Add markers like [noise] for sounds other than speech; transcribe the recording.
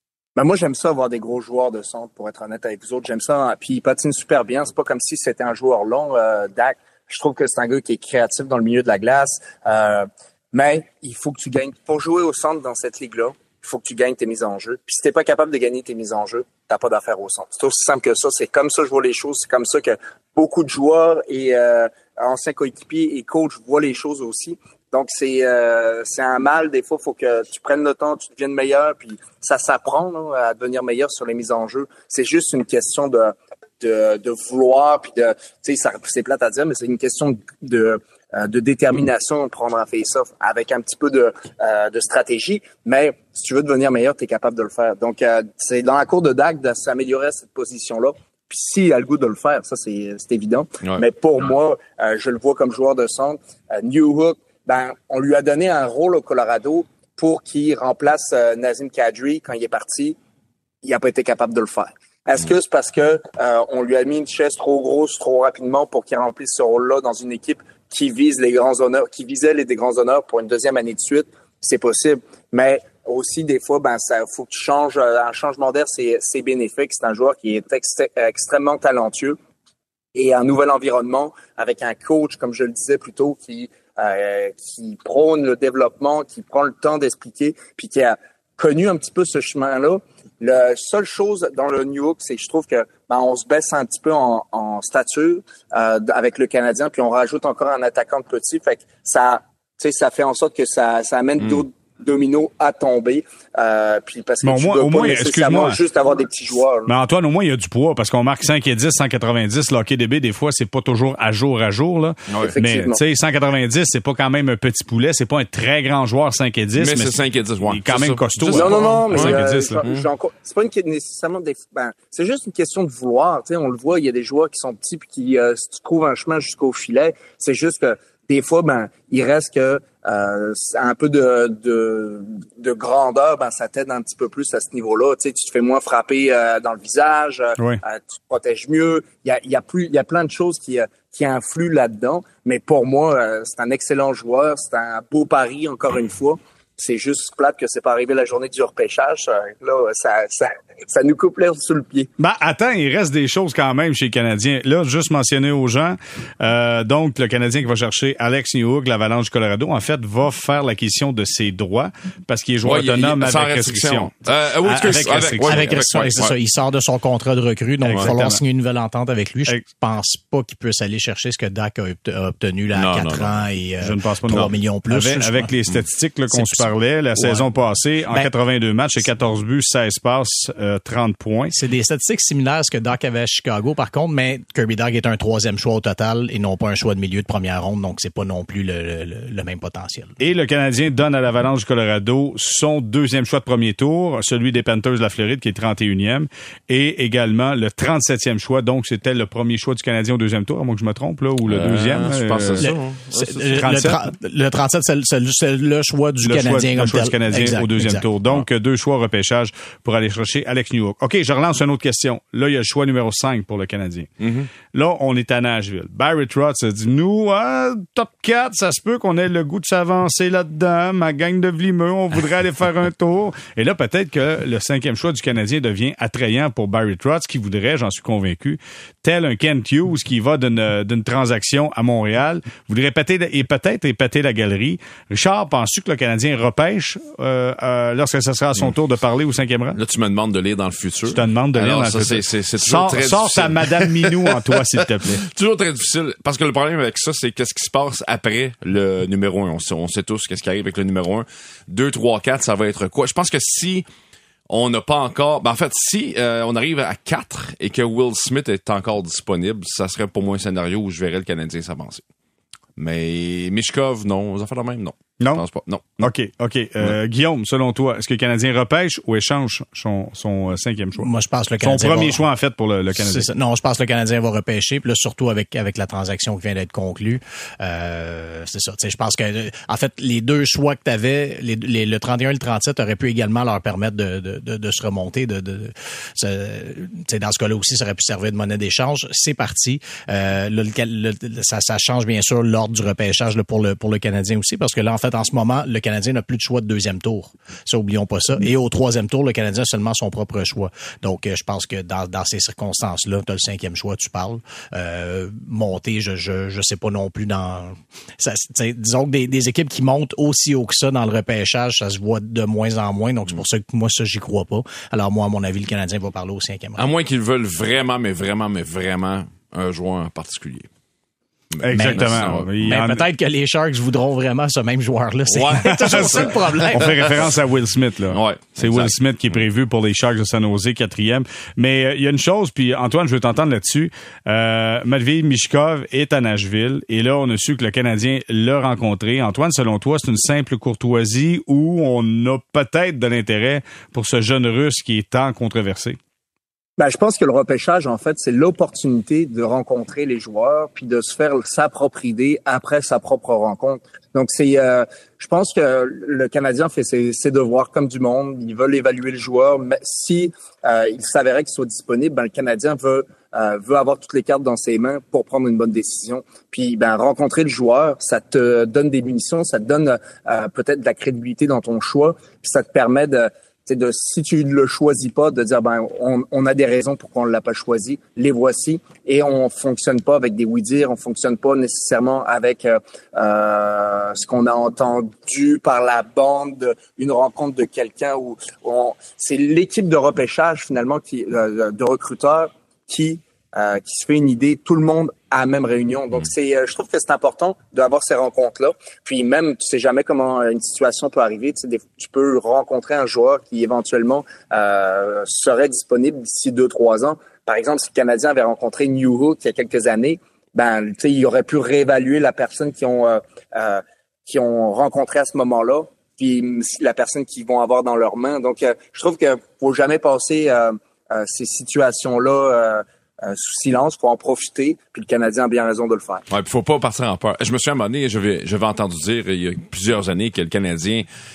Ben moi, j'aime ça avoir des gros joueurs de centre, pour être honnête avec vous autres. J'aime ça. Puis il patine super bien. C'est pas comme si c'était un joueur long, euh, Dak. Je trouve que c'est un gars qui est créatif dans le milieu de la glace. Euh, mais il faut que tu gagnes. Pour jouer au centre dans cette ligue-là, il faut que tu gagnes tes mises en jeu. Puis si t'es pas capable de gagner tes mises en jeu, t'as pas d'affaire au centre. C'est aussi simple que ça. C'est comme ça que je vois les choses. C'est comme ça que beaucoup de joueurs et euh, anciens coéquipiers et coachs voient les choses aussi. Donc c'est euh, c'est un mal. Des fois, faut que tu prennes le temps, tu deviennes meilleur, puis ça s'apprend à devenir meilleur sur les mises en jeu. C'est juste une question de de, vouloir, puis de, tu sais, c'est plate à dire, mais c'est une question de de détermination de prendre un face-off avec un petit peu de, euh, de stratégie. Mais si tu veux devenir meilleur, tu es capable de le faire. Donc, euh, c'est dans la cour de DAC de s'améliorer à cette position-là. Puis s'il a le goût de le faire, ça c'est évident. Mais pour moi, je le vois comme joueur de centre. New Hook, ben, on lui a donné un rôle au Colorado pour qu'il remplace Nazim Kadri quand il est parti. Il n'a pas été capable de le faire. Est-ce que c'est parce que on lui a mis une chaise trop grosse trop rapidement pour qu'il remplisse ce rôle-là dans une équipe qui vise les grands honneurs, qui visait les grands honneurs pour une deuxième année de suite, c'est possible. Mais aussi, des fois, ben, ça faut que tu changes. Euh, un changement d'air, c'est, c'est bénéfique. C'est un joueur qui est extrêmement talentueux et un nouvel environnement avec un coach, comme je le disais plus tôt, qui euh, qui prône le développement, qui prend le temps d'expliquer, puis qui a connu un petit peu ce chemin-là. La seule chose dans le New York, c'est que je trouve que ben, on se baisse un petit peu en, en stature euh, avec le Canadien, puis on rajoute encore un attaquant de petit. Fait que ça, ça fait en sorte que ça, ça amène hmm. Domino à tomber. Euh, puis parce que mais au moins, au moins, nécessairement juste avoir des petits joueurs. Mais Antoine, au moins, il y a du poids parce qu'on marque 5 et 10, 190. L'hockey DB, des fois, c'est pas toujours à jour à jour. Là. mais tu sais, 190, c'est pas quand même un petit poulet. C'est pas un très grand joueur 5 et 10. Mais, c'est 5 et 10, ouais. Il est quand même costaud. Non, non, non. Mais 5 et 10, euh, c'est pas une, nécessairement des... Ben, c'est juste une question de vouloir. Tu sais, on le voit, il y a des joueurs qui sont petits puis qui, euh, si tu trouves un chemin jusqu'au filet, c'est juste que des fois, ben, il reste que euh, un peu de, de, de grandeur, ben, ça t'aide un petit peu plus à ce niveau-là. Tu sais, tu te fais moins frapper euh, dans le visage, euh, tu te protèges mieux. Il y a, il y a plus, il y a plein de choses qui, qui influent là-dedans. Mais pour moi, c'est un excellent joueur, c'est un beau pari encore une fois. C'est juste plate que c'est pas arrivé la journée du repêchage. Là, ça, ça, ça nous coupe l'air sous le pied. Ben, attends, il reste des choses quand même chez les Canadiens. Là, juste mentionner aux gens, euh, donc le Canadien qui va chercher Alex Newhook, l'Avalanche du Colorado, en fait, va faire l'acquisition de ses droits parce qu'il est joueur Ouais, autonome avec restriction. restriction. Euh, oui, excuse, avec avec- restriction. ouais, avec avec- ça, ouais, c'est ouais. ça. Il sort de son contrat de recrue, donc il va falloir signer une nouvelle entente avec lui. Je Ex- pense pas qu'il puisse aller chercher ce que Dak a obt- a obtenu là, à non, 4 non. ans et euh, Je ne pense pas 3 non. millions plus. Avec, les statistiques là, qu'on se parlait, la Ouais. saison passée, en Ben, 82 matchs, c'est 14 buts, 16 passes, euh, 30 points. C'est des statistiques similaires à ce que Doc avait à Chicago, par contre, mais Kirby Doc est un troisième choix au total et non pas un choix de milieu de première ronde, donc c'est pas non plus le, le- le même potentiel. Et le Canadien donne à l'Avalanche du Colorado son deuxième choix de premier tour, celui des Panthers de la Floride, qui est 31e, et également le 37e choix. Donc, c'était le premier choix du Canadien au deuxième tour, à moins que je me trompe, là, ou le Euh, deuxième. je pense que euh, c'est ça. Le- hein. c'est- Ouais, le, c'est- 37. tra- le 37, c'est le- choix du le choix, Canadien le comme choix tel. du Canadien Exact, au deuxième exact. tour. Donc, euh, deux choix au repêchage pour aller chercher Alex Newhook. OK, je relance une autre question. Là, il y a le choix numéro 5 pour le Canadien. Mm-hmm. Là, on est à Nashville. Barry Trotz a dit, nous, hein, top 4, ça se peut qu'on ait le goût de s'avancer là-dedans. Ma gang de vlimeux, on voudrait aller faire un tour. Et là, peut-être que le cinquième choix du Canadien devient attrayant pour Barry Trotz, qui voudrait, j'en suis convaincu, tel un Kent Hughes qui va d'une d'une transaction à Montréal, voudrait péter, et peut-être épater la galerie. Richard, penses-tu que le Canadien repêche euh, lorsque ce sera à son tour de parler au cinquième rang? Là, tu me demandes de lire dans le futur. Je te demande de lire dans ça, le futur. c'est, c'est toujours Sors, très sors difficile. ta Madame Minou en toi, s'il te plaît. [laughs] toujours très difficile. Parce que le problème avec ça, c'est qu'est-ce qui se passe après le numéro 1. On sait, on sait tous qu'est-ce qui arrive avec le numéro 1. 2, 3, 4, ça va être quoi? Je pense que si on n'a pas encore... Ben, en fait, si euh, on arrive à 4 et que Will Smith est encore disponible, ça serait pour moi un scénario où je verrais le Canadien s'avancer. Mais Mishkov, non. Aux affaires de même, non. Non? Je pense pas. Non. OK, OK. Euh, Guillaume, selon toi, est-ce que le Canadien repêche ou échange son, son euh, cinquième choix? Moi, je pense que le son Canadien premier va- choix, en fait, pour le, le Canadien. Ça. Non, je pense que le Canadien va repêcher. Puis là, surtout avec avec la transaction qui vient d'être conclue, euh, c'est ça. Tu sais, je pense que euh, en fait, les deux choix que tu avais, les, les- le 31 et le 37, auraient pu également leur permettre de, de, de, de se remonter. De, de, sais, dans ce cas-là aussi, ça aurait pu servir de monnaie d'échange. C'est parti. Euh, là, le- le- ça, ça change bien sûr l'ordre du repêchage là, pour le pour le Canadien aussi, parce que là, en fait, en ce moment, le Canadien n'a plus de choix de deuxième tour. Ça, oublions pas ça. Et au troisième tour, le Canadien a seulement son propre choix. Donc, euh, je pense que dans, ces circonstances-là, tu as le cinquième choix, tu parles. Euh, monter, je, je je sais pas non plus dans. Disons que des, équipes qui montent aussi haut que ça dans le repêchage, ça se voit de moins en moins. Donc, c'est pour ça que moi, ça, j'y crois pas. Alors, moi, à mon avis, le Canadien va parler au cinquième. À moins qu'ils veulent vraiment, mais vraiment, mais vraiment un joueur en particulier. Exactement. Mais- Il y Mais en- peut-être que les Sharks voudront vraiment ce même joueur-là. C'est Ouais. [laughs] toujours ça le problème. On fait référence à Will Smith, là. Ouais, C'est. Will Smith qui est prévu pour les Sharks de San Jose, quatrième. Mais euh, il y a une chose, puis Antoine, je veux t'entendre là-dessus. Euh, Matvei Mishkov est à Nashville, et là, on a su que le Canadien l'a rencontré. Antoine, selon toi, c'est une simple courtoisie ou on a peut-être de l'intérêt pour ce jeune Russe qui est tant controversé? Ben, je pense que le repêchage, en fait, c'est l'opportunité de rencontrer les joueurs puis de se faire sa propre idée après sa propre rencontre. Donc, c'est, euh, je pense que le Canadien fait ses, devoirs comme du monde. Ils veulent évaluer le joueur. Mais si euh, il s'avérait qu'il soit disponible, ben, le Canadien veut euh, veut avoir toutes les cartes dans ses mains pour prendre une bonne décision. Puis, ben, rencontrer le joueur, ça te donne des munitions, ça te donne euh, peut-être de la crédibilité dans ton choix, puis ça te permet de c'est de si tu ne le choisis pas de dire ben on, on a des raisons pour qu'on ne l'a pas choisi. Les voici. Et on fonctionne pas avec des oui dire on fonctionne pas nécessairement avec euh, euh, ce qu'on a entendu par la bande une rencontre de quelqu'un où on c'est l'équipe de repêchage finalement qui euh, de recruteurs qui euh, qui se fait une idée, tout le monde à la même réunion. Donc, c'est, euh, je trouve que c'est important d'avoir ces rencontres-là. Puis même, tu sais jamais comment euh, une situation peut arriver. Tu, sais, des- tu peux rencontrer un joueur qui éventuellement euh, serait disponible d'ici deux, trois ans. Par exemple, si le Canadien avait rencontré New Hook il y a quelques années, ben, tu sais, il aurait pu réévaluer la personne qui ont euh, euh, qui ont rencontré à ce moment-là, puis la personne qu'ils vont avoir dans leurs mains. Donc, euh, je trouve que faut jamais passer euh, euh, ces situations-là euh, sous silence, faut en profiter. Puis le Canadien a bien raison de le faire. Ouais, puis faut pas partir en peur. Je me suis à un moment entendu dire il y a plusieurs années que le Canadien